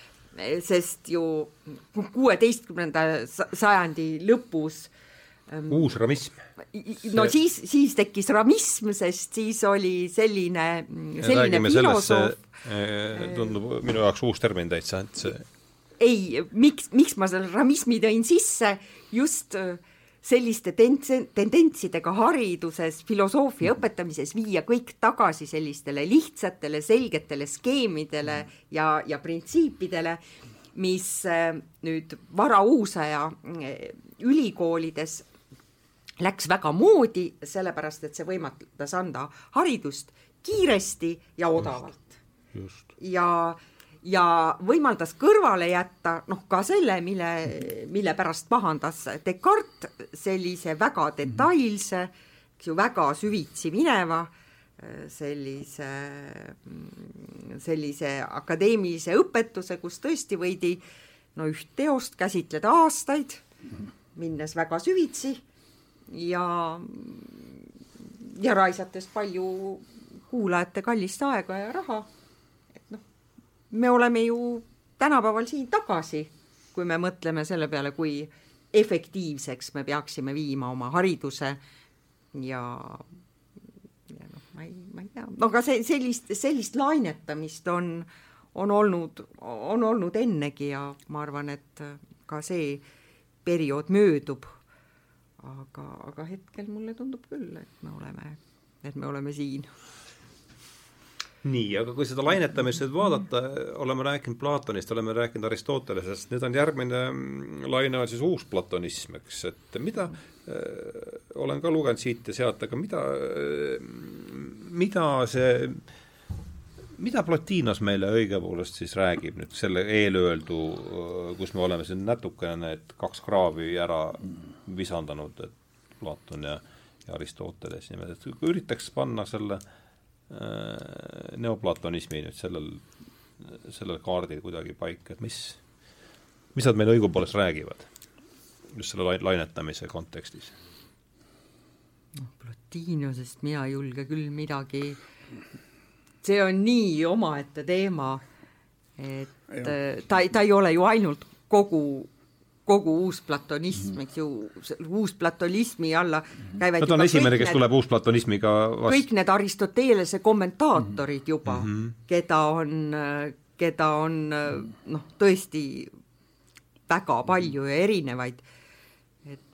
sest ju kuueteistkümnenda sajandi lõpus ähm, uus ramism. no siis, siis tekkis ramism, sest siis oli selline, selline filosoof. Äh, tundub minu jaoks uus termin täitsa, et see ei, miks, miks ma selle ramismi tõin sisse, just äh, selliste tendentsidega hariduses, filosoofia õpetamises viia kõik tagasi sellistele lihtsatele, selgetele skeemidele ja, ja printsiipidele, mis äh, nüüd varauusaja äh, ülikoolides läks väga moodi, sellepärast et see võimaldas anda haridust kiiresti ja odavalt. ja ja võimaldas kõrvale jätta noh, ka selle, mille, mille pärast pahandas Descartes, sellise väga detailse, eks ju, väga süvitsi mineva sellise, sellise akadeemilise õpetuse, kus tõesti võidi no üht teost käsitleda aastaid, minnes väga süvitsi ja, ja raisates palju kuulajate kallist aega ja raha me oleme ju tänapäeval siin tagasi, kui me mõtleme selle peale, kui efektiivseks me peaksime viima oma hariduse ja ja noh, ma ei, ma ei tea, no aga see, sellist, sellist lainetamist on, on olnud, on olnud ennegi ja ma arvan, et ka see periood möödub. aga, aga hetkel mulle tundub küll, et me oleme, et me oleme siin nii, aga kui seda lainetamist nüüd vaadata, oleme rääkinud Platonist, oleme rääkinud Aristotelesest, nüüd on järgmine mm, laine on siis uusplatonism, eks, et mida äh,, olen ka lugenud siit ja sealt, aga mida äh,, mida see, mida Plotinos meile õigepoolest siis räägib nüüd selle eelöeldu, äh, kus me oleme siin natukene need kaks kraavi ära visandanud, et Platon ja, ja Aristoteles niimoodi, et üritaks panna selle Äh, neoplatonismi nüüd sellel, sellel kaardil kuidagi paika, et mis, mis nad meile õigupoolest räägivad? Just selle lainetamise kontekstis? noh, Plotinosest mina ei julge küll midagi, see on nii omaette teema, et ta, ta ei ole ju ainult kogu kogu uusplatonism, eks ju, uusplatonismi alla käivad Nad on esimene, kes need, tuleb uusplatonismiga vastu. kõik need Aristotelese kommentaatorid mhm. juba mm, -hmm. keda on, keda on noh, tõesti väga palju ja erinevaid, et